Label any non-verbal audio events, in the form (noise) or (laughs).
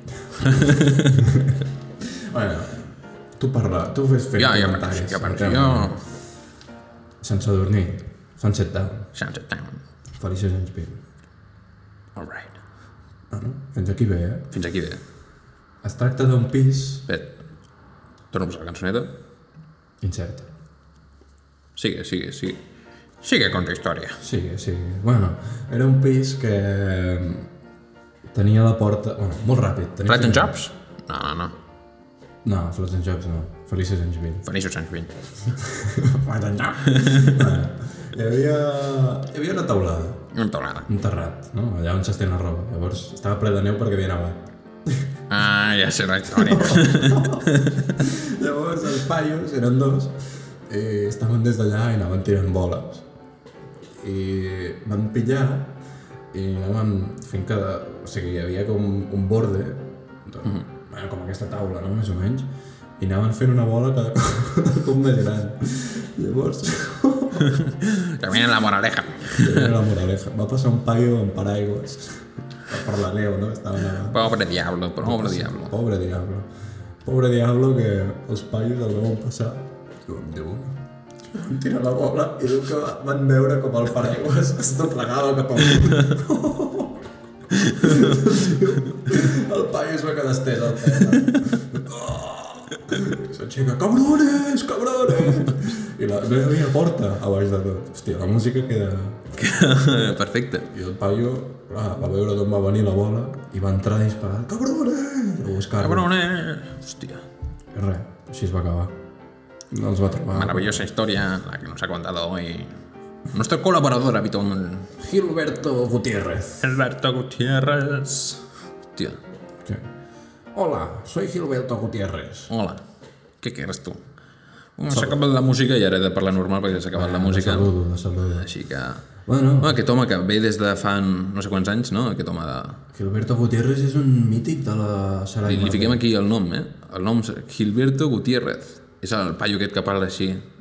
Bueno, tu parla, tu fes fer Jo, jo parlo així, comentaris. jo parlo així. perquè, Jo... Sense dormir. Sunset Down. Sunset Town. Feliços anys 20. All right. Bueno, Ah, fins aquí bé, eh? Fins aquí bé. A Es tracta d'un pis... Espera, torno a posar la cançoneta. Incerta. Sigue, sigue, sigue. Sigue con tu història. Sí, sí. Bueno, era un pis que mm, tenia la porta... Bueno, molt ràpid. Tenia Flight and Jobs? No, no, no. No, Flats and Jobs no. Feliços anys 20. Feliços anys 20. Bueno, hi havia... Hi havia una taulada, No tornada. un terrat, no? Allà on s'estén la roba. Llavors, estava ple de neu perquè havia nevat. (laughs) Ah, ja sé la (laughs) història. Llavors, els paios, eren dos, i estaven des d'allà i anaven tirant boles. I van pillar i anaven fent que... O sigui, hi havia com un borde, de, mm bueno, com aquesta taula, no? Més o menys. I anaven fent una bola cada (laughs) cop, cada cop més gran. Llavors, Caminen la moraleja. Era la moraleja. Va passar un paio en paraigües per la neu, no? Estava nevant. Pobre diablo, pobre (laughs) diablo. Pobre diablo. Pobre diablo que els paios el veuen passar. Diuen, de bona. Van tirar la bola i diu que van veure com el paraigües es doblegava cap amunt. el paio es va quedar estès al terra. S'aixeca, cabrones, cabrones! I la, no hi havia porta a baix de tot. Hòstia, la música queda... Perfecte. I el paio, clar, va veure d'on va venir la bola i va entrar disparant, cabrones! A buscar-lo. Cabrones. Hòstia. I res, així es va acabar. No els va trobar. Maravillosa historia la que nos ha contado hoy nuestro colaborador habitual. Gilberto Gutiérrez. Alberto Gutiérrez. Tío, Sí. Hola, soy Gilberto Gutiérrez. hola. ¿Qué quieres tú? Bueno, s'ha acabat la música i ara he de parlar normal perquè s'ha Ah, acabat la música. De saludo, de saludo. Així que... Bueno, Bueno, aquest home que ve des de fa no sé quants anys, no? Aquest home de... Gilberto Gutiérrez és un mític de la Sara Li, li fiquem aquí el nom, eh? El nom és Gilberto Gutiérrez. És el paio aquest que parla així,